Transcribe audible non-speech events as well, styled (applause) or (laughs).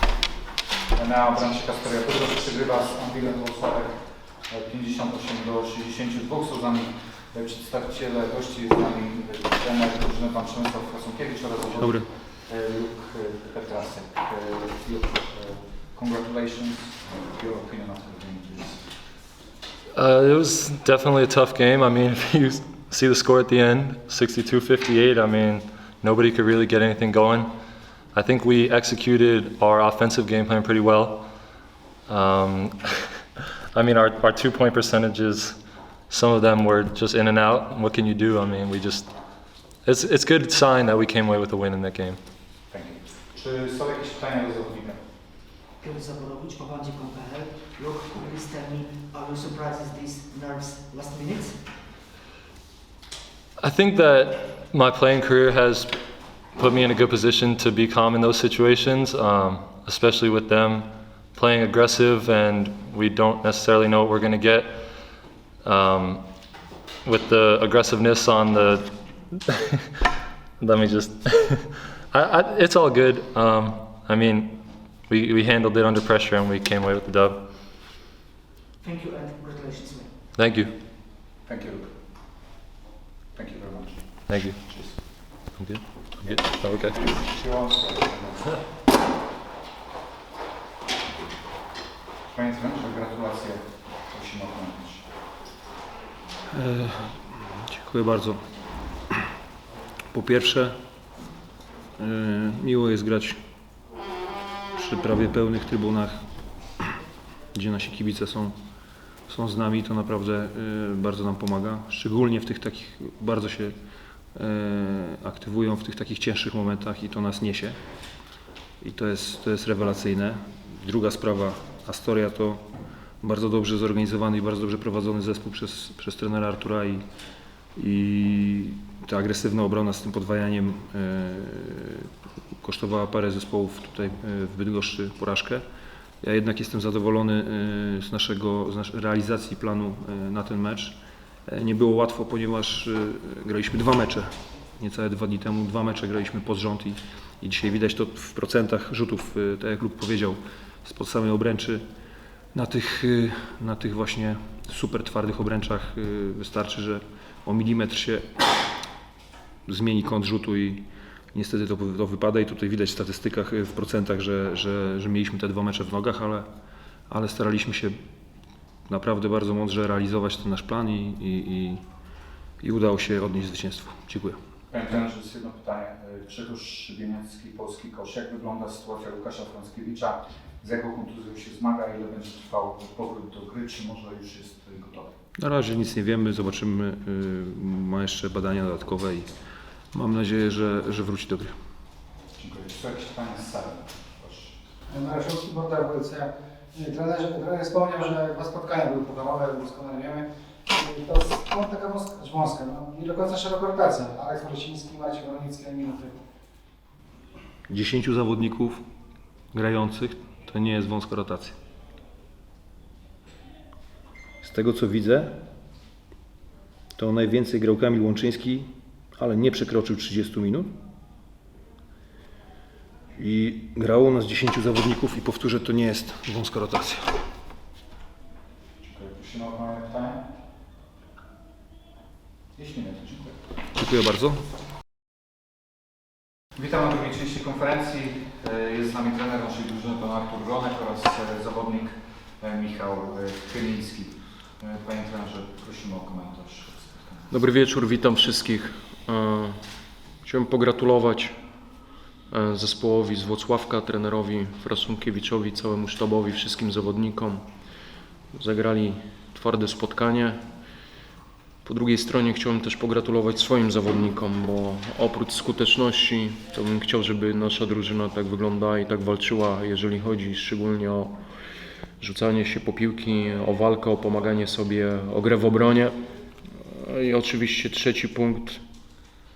Enea Branci Kasperia Pudros przegrywa z Anwilem Włocławek e, 58 do 62. Są z nami e, przedstawiciele gości, jest z nami e, trener drużyny Pan Przemysław Krasunkiewicz oraz Dobry. Luke Petrasek. Luke, congratulations. Your opinion after the game, please. Uh, it was definitely a tough game. I mean, (laughs) if you see the score at the end, 62-58, I mean, nobody could really get anything going. I think we executed our offensive game plan pretty well. Um, (laughs) I mean, our, our two-point percentages, some of them were just in and out. What can you do? I mean, we just, it's, it's good sign that we came away with a win in that game. Thank you. Czy są jakieś pytania do zawodnika? Piotr Zaborowicz, Pochodzi.pl. Look, please tell me, are you surprised these nerves last minutes? I think that my playing career has put me in a good position to be calm in those situations, um, especially with them playing aggressive and we don't necessarily know what we're going to get. Um, with the aggressiveness on the, (laughs) let me just, (laughs) I, I, it's all good. Um, I mean, we, we handled it under pressure and we came away with the dub. Thank you and congratulations, man. Thank you. Thank you, Thank you very much. Thank you. I'm good. I'm good. Oh, okay. Panie gratulacje. Prosimy o komentarz. E, Dziękuję bardzo. Po pierwsze, e, miło jest grać przy prawie pełnych trybunach, gdzie nasi kibice są, są z nami. To naprawdę e, bardzo nam pomaga. Szczególnie w tych takich, bardzo się aktywują w tych takich cięższych momentach i to nas niesie. I to jest, to jest rewelacyjne. Druga sprawa, Astoria to bardzo dobrze zorganizowany i bardzo dobrze prowadzony zespół przez, przez trenera Artura i, i ta agresywna obrona z tym podwajaniem e, kosztowała parę zespołów tutaj e, w Bydgoszczy porażkę. Ja jednak jestem zadowolony e, z, naszego, z realizacji planu e, na ten mecz. E, Nie było łatwo, ponieważ e, graliśmy dwa mecze. Niecałe dwa dni temu dwa mecze graliśmy pod rząd i, i dzisiaj widać to w procentach rzutów, e, tak jak Lub powiedział, spod samej obręczy. Na tych, na tych właśnie super twardych obręczach wystarczy, że o milimetr się zmieni kąt rzutu i niestety to, to wypada i tutaj widać w statystykach, w procentach, że, że, że mieliśmy te dwa mecze w nogach, ale, ale staraliśmy się naprawdę bardzo mądrze realizować ten nasz plan i, i, i, i udało się odnieść zwycięstwo. Dziękuję. Panie trenerze, jest jedno pytanie. E, Grzegorz Szybieniecki, Polski Kosz. Jak wygląda sytuacja Łukasza Frąckiewicza? Z jaką kontuzją się zmaga? Ile będzie trwał powrót do gry? Czy może już jest e, gotowy? Na razie nic nie wiemy, zobaczymy. y, Ma jeszcze badania dodatkowe i mam nadzieję, że, że wróci do gry. Dziękuję. Czy są jakieś pytania z sali? Proszę. Marszałkowski Portal Policja. Trener, trener wspomniał, że dwa spotkania były pokamowe, doskonale wiemy. I To jest no, taka wąska, no, nie do końca szeroka rotacja. Aleks Mroziński, Maciej Woronicki, minuty. 10 zawodników grających to nie jest wąska rotacja. Z tego co widzę, to najwięcej grał Kamil Łączyński, ale nie przekroczył 30 minut. I grało u nas 10 zawodników i powtórzę, to nie jest wąska rotacja. Dziękuję. Prosimy o kolejne pytanie. Jeśli nie, to dziękuję. Dziękuję bardzo. Witam na drugiej części konferencji. E, Jest z nami trener naszej drużyny, pan Artur Gronek oraz e, zawodnik e, Michał Chyliński. Panie trenerze, prosimy o komentarz. Dobry wieczór, witam wszystkich. Chciałem pogratulować zespołowi z Włocławka, trenerowi Frasunkiewiczowi, całemu sztabowi, wszystkim zawodnikom. Zagrali twarde spotkanie. Po drugiej stronie chciałem też pogratulować swoim zawodnikom, bo oprócz skuteczności, to bym chciał, żeby nasza drużyna tak wyglądała i tak walczyła, jeżeli chodzi szczególnie o rzucanie się po piłki, o walkę, o pomaganie sobie, o grę w obronie. I oczywiście trzeci punkt.